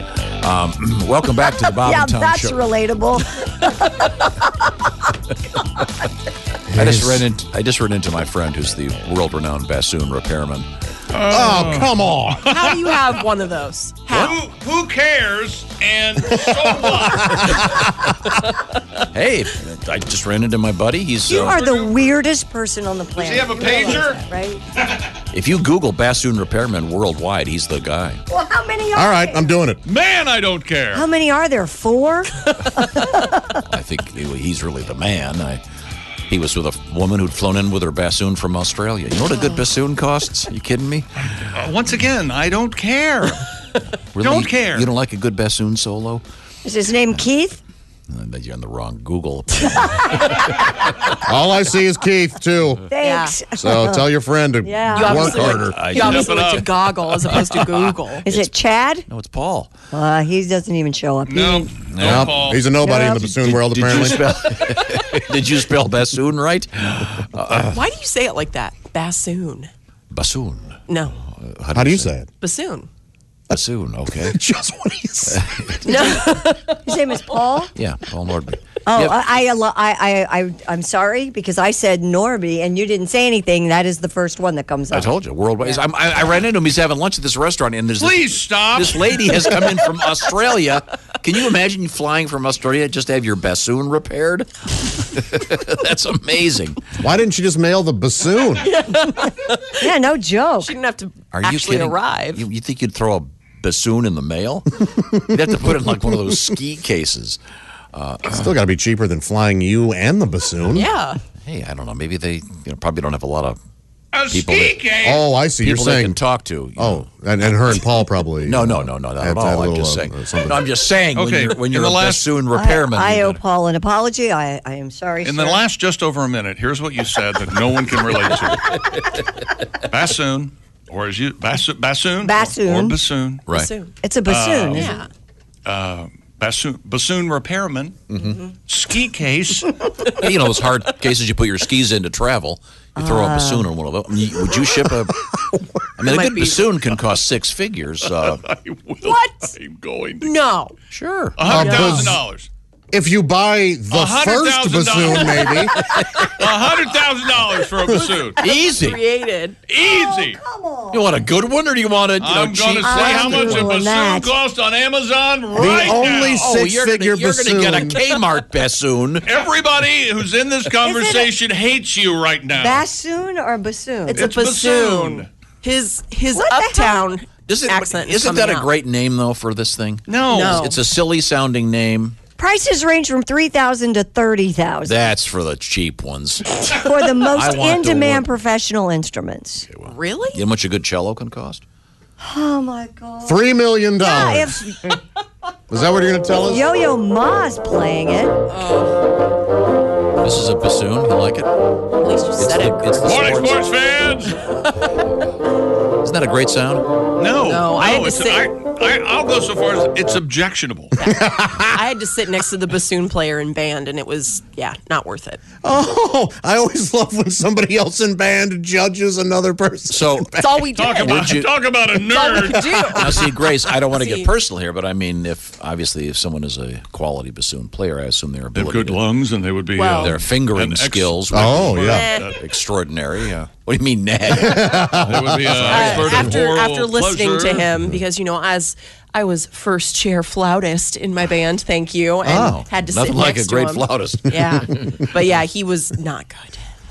Um, welcome back to the Bob yeah, and Tom that's Show. relatable. I just ran into I just ran into my friend who's the world renowned bassoon repairman. Oh, come on. How do you have one of those? How? Who, who cares? And so what? Hey, I just ran into my buddy. He's You uh, are the weirdest person on the planet. have a You realize pager? that, right? if you Google bassoon repairman worldwide, he's the guy. Well, how many are All right, there? I'm doing it. Man, I don't care. How many are there? Four? I think he- he's really the man. I he was with a woman who'd flown in with her bassoon from Australia. You know what a Oh. good bassoon costs? you kidding me? Uh, Once again, I don't care. Really? Don't care. You don't like a good bassoon solo? Is his name Keith? I bet you're on the wrong Google. All I see is Keith, too. Thanks. So tell your friend to Yeah. You work obviously, harder. went, you obviously went to goggle as opposed to Google. Is it Chad? no, it's Paul. Uh, he doesn't even show up. No, no, Yep, Paul. he's a nobody in the Yep. bassoon world, Did you apparently. spell Did you spell bassoon right? Why do you say it like that? Bassoon. Bassoon. No, How do you say it? bassoon. Bassoon, okay. Just what he said. His name is Paul. Yeah, Paul Nordby. Oh, Yep. I, I, I, I, I, I'm sorry because I said Norby and you didn't say anything. That is the first one that comes up. I told you, worldwide. I'm, I, I ran into him. He's having lunch at this restaurant, and there's Please stop. This, this lady has come in from Australia. Can you imagine you flying from Australia just to have your bassoon repaired? That's amazing. Why didn't you just mail the bassoon? Yeah, no joke. She didn't have to Are you actually kidding? arrive. You, you think you'd throw a bassoon in the mail? You'd have to put it in like one of those ski cases. Still got to be cheaper than flying you and the bassoon. yeah. Hey, I don't know. Maybe they you know, probably don't have a lot of a people ski that- game. Oh, I see. You're people they can saying. talk to. you know. Oh, and, and her and Paul probably. No, no, no, no, not Add- at add a all. I'm little, just um, saying. uh, something. No, I'm just saying. Okay, when you're, when in you're the a last- bassoon I, repairman, I you owe gotta- Paul an apology. I, I am sorry. In the sir. last just over a minute, here's what you said that no one can relate to. Bassoon, or as you bassoon, bassoon, Bassoon. or bassoon, right? Bassoon. it's a Uh, bassoon. isn't Yeah. bassoon, bassoon repairman, ski case. Yeah, you know those hard cases you put your skis in to travel. You throw Uh. a bassoon in one of them. I mean, would you ship a? I mean, a good be- bassoon can cost six figures. Uh, I will, What? I'm going to. No. sure. A hundred thousand dollars. If you buy the first $100,000. bassoon, maybe. A hundred thousand dollars for a bassoon. Easy. You Created. Easy. want a good one, or do you want a you know I'm going cheap? to see how I'm much a doing bassoon that. costs on Amazon The right only now. oh, you're gonna, six-figure you're gonna get a bassoon. Kmart bassoon. Everybody who's in this conversation hates you right now. Bassoon or bassoon? It's, It's a bassoon. bassoon. His his What the hell? uptown Isn't, accent. is isn't coming that a out. great name though for this thing? no. No. It's a silly sounding name. Prices range from three thousand to thirty thousand That's for the cheap ones. You for the I most want the one- in-demand professional instruments. Really? know how much a good cello can cost? Oh my god! Three Yeah, million dollars. Ah, if Is that what you're going to tell us? Yo-Yo Ma's playing it, This is a bassoon. You like it? At least you It's said it. the, it's the Morning, sports. sports fans. Isn't that a great sound? No, No, I had to it's, say- I, I, I'll go so far as it's objectionable. I had to sit next to the bassoon player in band, and it was yeah, not worth it. Oh, I always love when somebody else in band judges another person. So It's all we did. Talk about you- talk about a all we nerd. do. now, see, Grace, I don't want to See. get personal here, but I mean, if obviously if someone is a quality bassoon player, I assume their They have ability, good to- lungs, and they would be uh, Well- their fingering An ex- skills, would Oh, be yeah. Eh. extraordinary. Uh, what do you mean, Ned? They would be an expert in after oral after listening pleasure. to him because you know as I was first chair flautist in my band, thank you, and oh, had to nothing sit like next a great to him. flautist. Yeah, but yeah, he was not good.